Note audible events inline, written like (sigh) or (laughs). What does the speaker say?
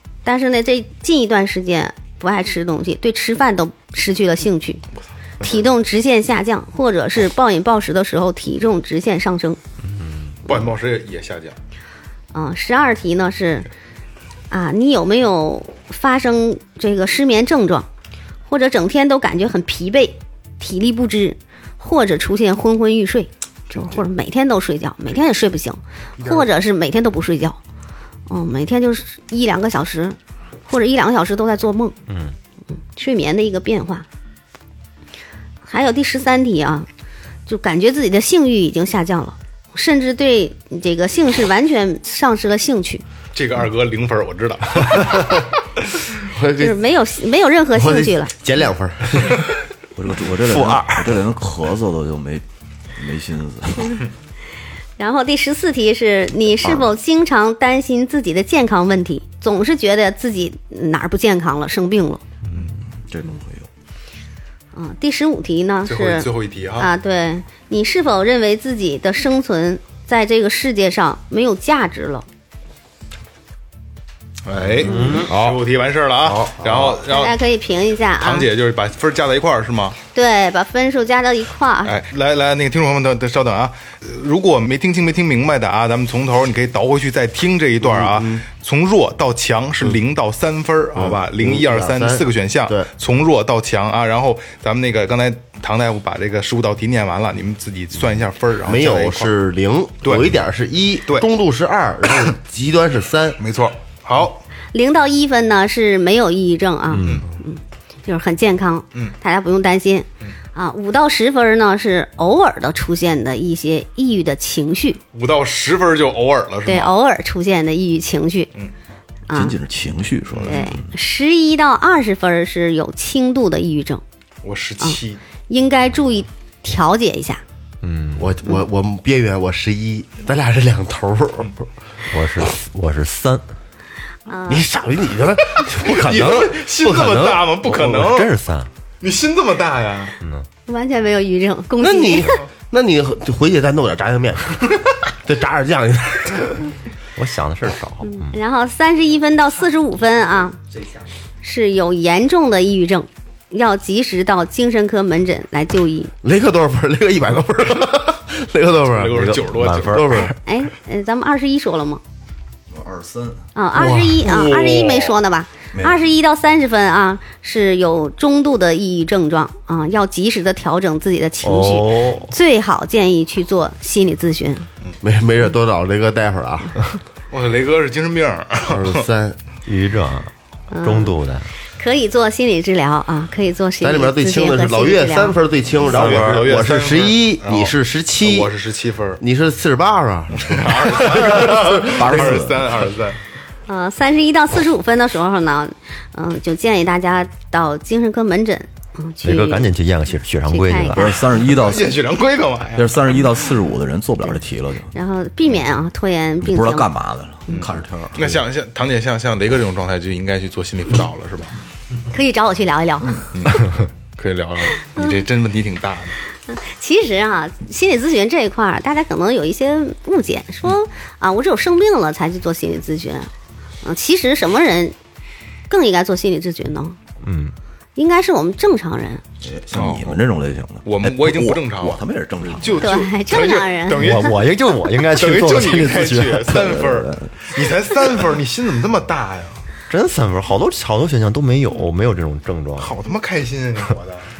但是呢，这近一段时间不爱吃东西，对吃饭都失去了兴趣，体重直线下降，或者是暴饮暴食的时候体重直线上升。暴饮暴食也也下降，啊，十二题呢是啊，你有没有发生这个失眠症状，或者整天都感觉很疲惫、体力不支，或者出现昏昏欲睡，就或者每天都睡觉，每天也睡不醒，或者是每天都不睡觉，嗯，每天就是一两个小时，或者一两个小时都在做梦，嗯睡眠的一个变化。还有第十三题啊，就感觉自己的性欲已经下降了。甚至对这个性事完全丧失了兴趣，这个二哥零分儿，我知道。我就是这没有没有任何我兴趣了。减两分儿。我这我这两天我这两天咳嗽的就没没心思，然后第十四题是你是否经常担心自己的健康问题，总是觉得自己哪儿不健康了，生病了。这种会有。啊，第十五题呢最后一是最后一题哈，啊，对你是否认为自己的生存在这个世界上没有价值了？哎，好，十五题完事儿了啊。然后然大后家可以评一下啊堂，姐就是把分儿加在一块儿是吗？对，把分数加到一块儿。哎，来来，那个听众朋友们，等等稍等啊，呃如果没听清、没听明白的啊，咱们从头你可以倒回去再听这一段啊。从弱到强是零到三分儿，好吧？零一二三嗯四个选项，对从弱到强啊。然后咱们那个刚才唐大夫把这个十五道题念完了，你们自己算一下分儿，然后没加在一块有儿是零，对有一点儿是一，对中度是二，然后极端是三。没错。好，零到一分呢是没有抑郁症啊，嗯就是很健康，嗯，大家不用担心。啊，五到十分呢是偶尔的出现的一些抑郁的情绪，五到十分儿就偶尔了，是对，吗？偶尔出现的抑郁情绪。仅仅是情绪说的，嗯对，十一到二十分是有轻度的抑郁症，我十七，应该注意调节一下。我我我边缘我十一，咱俩是两头儿。我是我是三，你傻逼，你他妈不可你啊能， (laughs) 心不可这么能大吗不可能我我真是三。 (laughs) 你心这么大呀？完全没有抑郁症，恭那喜你那你回去再弄点炸酱面，再炸点酱去。我想的事儿少，嗯 (laughs) 然后三十一分到四十五分啊，是有严重的抑郁症，要及时到精神科门诊来就医。雷克多少分？雷克一百多分，雷克多少雷分？哥是九十多，满九分分儿多少分？哎，呃咱们二十一说了吗？我二十三，啊，二十一啊，二十一没说呢吧？二十一到三十分啊，是有中度的抑郁症状啊，要及时的调整自己的情绪，哦，最好建议去做心理咨询。没没事，多找雷哥待会儿啊。我雷哥是精神病儿，二十三，抑郁症中度的，可以做心理治疗啊，可以做心咱理里咨询和面最轻的是老岳三分最轻，然后老岳我我三是分十一，然后你是十 (laughs) 七，(laughs) 我是十七分儿，你是四十八啊？二十三，八十二十四，三，二十三，呃，三十一到四十五分的时候呢，嗯、就建议大家到精神科门诊，嗯，去磊哥赶紧去验个血血常规去吧不。是三十一到验血常规干嘛呀？要是三十一到四十五的人做不了这题了，就然后避免啊拖延病情。不知道干嘛的了，看着天嗯儿。啊那像像堂姐像像雷哥这种状态就应该去做心理辅导了，是吧？嗯可以找我去聊一聊。嗯可以聊聊，你这真问题挺大的。其实啊，心理咨询这一块儿，大家可能有一些误解，说啊，我只有生病了才去做心理咨询。嗯、其实什么人更应该做心理咨询呢？嗯，应该是我们正常人。 (laughs) 像你们这种类型的，哦我们哎我已经我不正常了我他妈也是正常。哦就就对等于正常人等于我我就我应该等去于做就个心你理应该咨去询，三分儿，你才三分儿，你心怎么这么大呀？真三分儿，好多好多选项都没有，没有这种症状。好他妈开心啊！你活的，